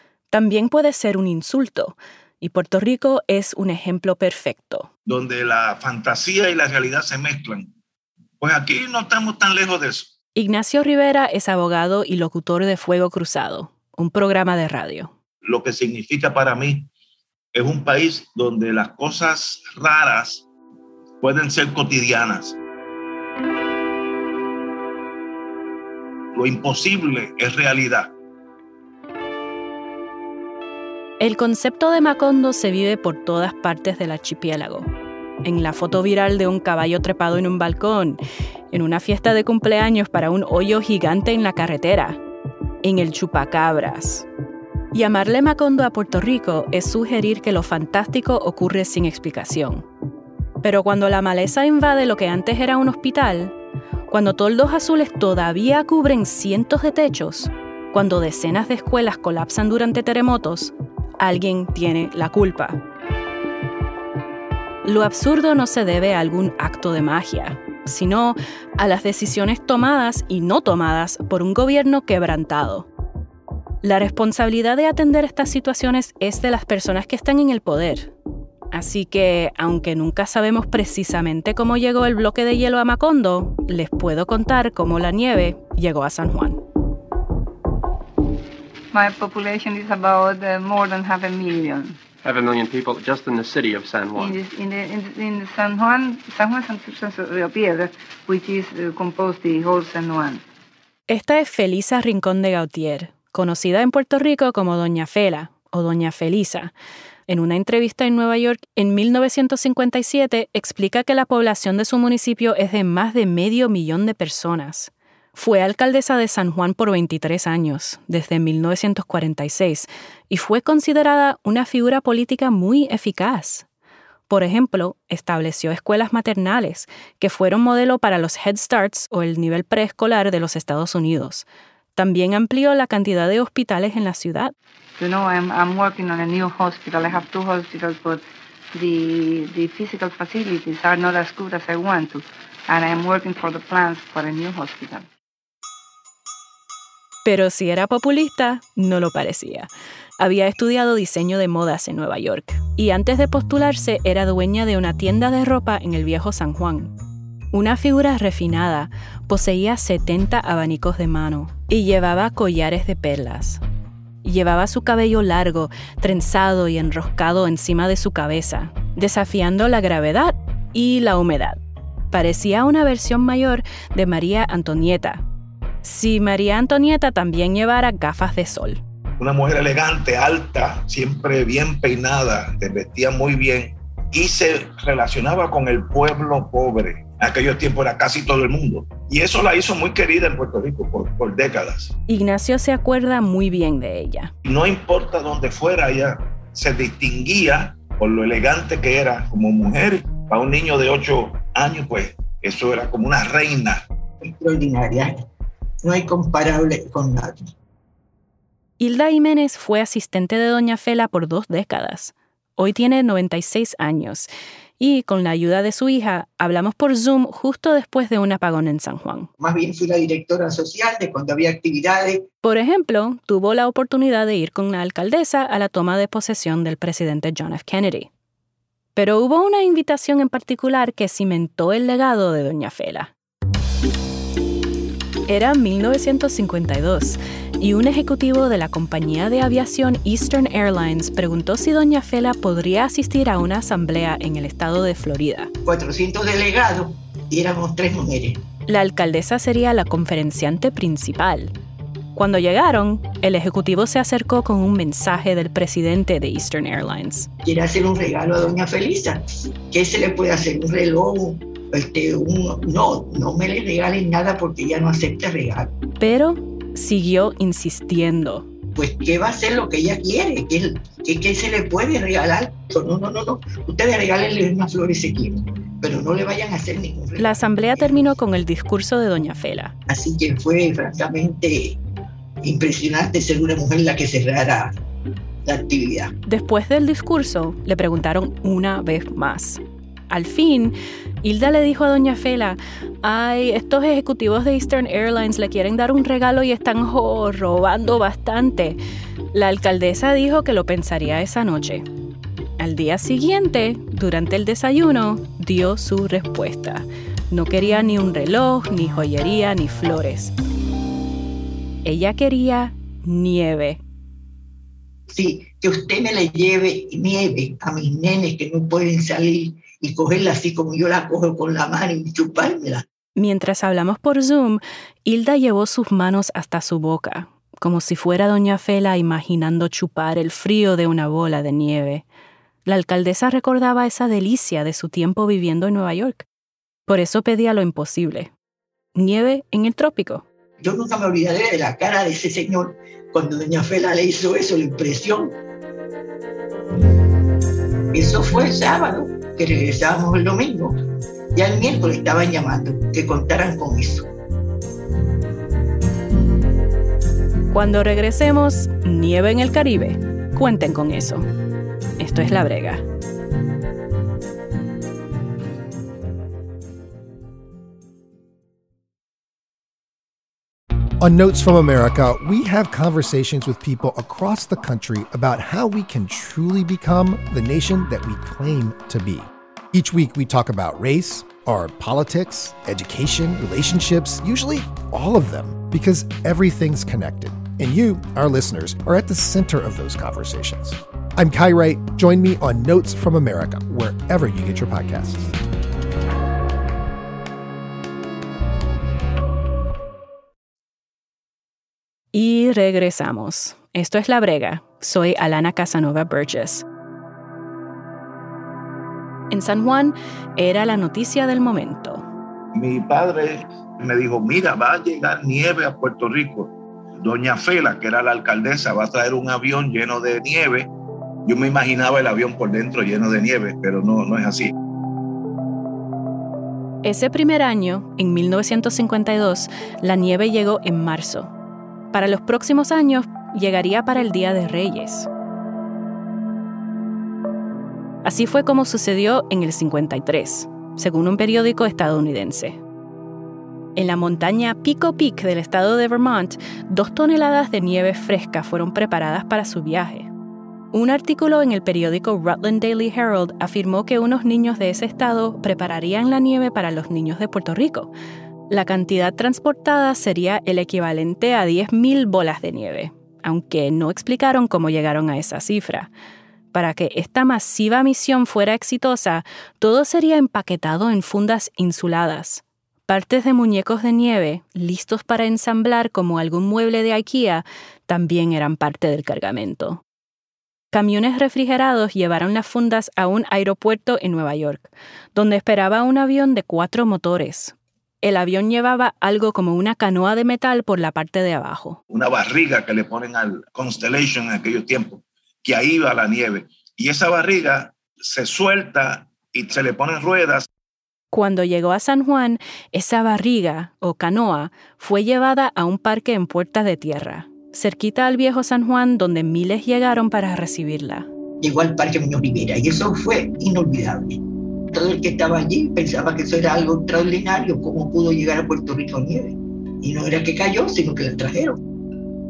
También puede ser un insulto, y Puerto Rico es un ejemplo perfecto. Donde la fantasía y la realidad se mezclan. Pues aquí no estamos tan lejos de eso. Ignacio Rivera es abogado y locutor de Fuego Cruzado, un programa de radio. Lo que significa para mí es un país donde las cosas raras pueden ser cotidianas. Lo imposible es realidad. El concepto de Macondo se vive por todas partes del archipiélago. En la foto viral de un caballo trepado en un balcón, en una fiesta de cumpleaños para un hoyo gigante en la carretera, en el chupacabras. Llamarle Macondo a Puerto Rico es sugerir que lo fantástico ocurre sin explicación. Pero cuando la maleza invade lo que antes era un hospital, cuando toldos azules todavía cubren cientos de techos, cuando decenas de escuelas colapsan durante terremotos, alguien tiene la culpa. Lo absurdo no se debe a algún acto de magia, sino a las decisiones tomadas y no tomadas por un gobierno quebrantado. La responsabilidad de atender estas situaciones es de las personas que están en el poder. Así que, aunque nunca sabemos precisamente cómo llegó el bloque de hielo a Macondo, les puedo contar cómo la nieve llegó a San Juan. My population is about uh, more than half a million. Half a million people just in the city of San Juan. In, this, in, the, in, in San Juan, San Juan San, San Rio Piedra, which is uh, composed the whole San Juan. Esta es Felisa Rincón de Gautier, conocida en Puerto Rico como Doña Fela o Doña Felisa. En una entrevista en Nueva York en 1957 explica que la población de su municipio es de más de medio millón de personas. Fue alcaldesa de San Juan por 23 años, desde 1946, y fue considerada una figura política muy eficaz. Por ejemplo, estableció escuelas maternales, que fueron modelo para los Head Starts o el nivel preescolar de los Estados Unidos. También amplió la cantidad de hospitales en la ciudad. You know, I'm, I'm working on a new hospital. I have two hospitals, but the, the physical facilities are not as good as I want to. And I'm working for the plans for a new hospital. Pero si era populista, no lo parecía. Había estudiado diseño de modas en Nueva York y antes de postularse era dueña de una tienda de ropa en el viejo San Juan. Una figura refinada, poseía 70 abanicos de mano y llevaba collares de perlas. Llevaba su cabello largo, trenzado y enroscado encima de su cabeza, desafiando la gravedad y la humedad. Parecía una versión mayor de María Antonieta, si María Antonieta también llevara gafas de sol. Una mujer elegante, alta, siempre bien peinada, se vestía muy bien y se relacionaba con el pueblo pobre. En aquellos tiempos era casi todo el mundo. Y eso la hizo muy querida en Puerto Rico por, por décadas. Ignacio se acuerda muy bien de ella. No importa dónde fuera, ella se distinguía por lo elegante que era como mujer. Para un niño de 8 años, pues eso era como una reina. Extraordinaria no hay comparable con nadie. Hilda Jiménez fue asistente de Doña Fela por dos décadas. Hoy tiene 96 años y con la ayuda de su hija hablamos por Zoom justo después de un apagón en San Juan. Más bien fui la directora social de cuando había actividades. Por ejemplo, tuvo la oportunidad de ir con la alcaldesa a la toma de posesión del presidente John F. Kennedy. Pero hubo una invitación en particular que cimentó el legado de Doña Fela. Era 1952 y un ejecutivo de la compañía de aviación Eastern Airlines preguntó si doña Fela podría asistir a una asamblea en el estado de Florida. 400 delegados y éramos tres mujeres. La alcaldesa sería la conferenciante principal. Cuando llegaron, el ejecutivo se acercó con un mensaje del presidente de Eastern Airlines. Quiere hacer un regalo a doña Felisa. ¿Qué se le puede hacer? ¿Un reloj? Este, no, no me le regalen nada porque ella no acepta regalo. Pero siguió insistiendo. Pues, ¿qué va a hacer lo que ella quiere? ¿Qué, qué, se le puede regalar? No, no, no, no. Ustedes regálenle unas flores si quieren, pero no le vayan a hacer ningún regalo. La asamblea terminó con el discurso de Doña Fela. Así que fue francamente impresionante ser una mujer la que cerrara la actividad. Después del discurso, le preguntaron una vez más. Al fin, Hilda le dijo a Doña Fela, ay, estos ejecutivos de Eastern Airlines le quieren dar un regalo y están robando bastante. La alcaldesa dijo que lo pensaría esa noche. Al día siguiente, durante el desayuno, dio su respuesta. No quería ni un reloj, ni joyería, ni flores. Ella quería nieve. Sí, que usted me le lleve nieve a mis nenes que no pueden salir y cogerla así como yo la cojo con la mano y chupármela. Mientras hablamos por Zoom, Hilda llevó sus manos hasta su boca, como si fuera doña Fela imaginando chupar el frío de una bola de nieve. La alcaldesa recordaba esa delicia de su tiempo viviendo en Nueva York. Por eso pedía lo imposible. Nieve en el trópico. Yo nunca me olvidaré de la cara de ese señor cuando doña Fela le hizo eso, la impresión. Eso fue el sábado que regresábamos el domingo. Ya el miércoles estaban llamando que contaran con eso. Cuando regresemos, nieve en el Caribe. Cuenten con eso. Esto es La Brega. On Notes from America, we have conversations with people across the country about how we can truly become the nation that we claim to be. Each week, we talk about race, our politics, education, relationships, usually all of them, because everything's connected. And you, our listeners, are at the center of those conversations. I'm Kai Wright. Join me on Notes from America, wherever you get your podcasts. Y regresamos. Esto es La Brega. Soy Alana Casanova Burgess. En San Juan era la noticia del momento. Mi padre me dijo, mira, va a llegar nieve a Puerto Rico. Doña Fela, que era la alcaldesa, va a traer un avión lleno de nieve. Yo me imaginaba el avión por dentro lleno de nieve, pero no, no es así. Ese primer año, en 1952, la nieve llegó en marzo. Para los próximos años, llegaría para el Día de Reyes. Así fue como sucedió en el 53, según un periódico estadounidense. En la montaña Pico Peak del estado de Vermont, dos toneladas de nieve fresca fueron preparadas para su viaje. Un artículo en el periódico Rutland Daily Herald afirmó que unos niños de ese estado prepararían la nieve para los niños de Puerto Rico. La cantidad transportada sería el equivalente a 10.000 bolas de nieve, aunque no explicaron cómo llegaron a esa cifra. Para que esta masiva misión fuera exitosa, todo sería empaquetado en fundas insuladas. Partes de muñecos de nieve, listos para ensamblar como algún mueble de IKEA, también eran parte del cargamento. Camiones refrigerados llevaron las fundas a un aeropuerto en Nueva York, donde esperaba un avión de cuatro motores. El avión llevaba algo como una canoa de metal por la parte de abajo. Una barriga que le ponen al Constellation en aquellos tiempos, que ahí va la nieve. Y esa barriga se suelta y se le ponen ruedas. Cuando llegó a San Juan, esa barriga o canoa fue llevada a un parque en Puertas de Tierra, cerquita al viejo San Juan donde miles llegaron para recibirla. Llegó al Parque Muñoz Rivera y eso fue inolvidable. Todo el que estaba allí pensaba que eso era algo extraordinario, cómo pudo llegar a Puerto Rico nieve. Y no era que cayó, sino que la trajeron.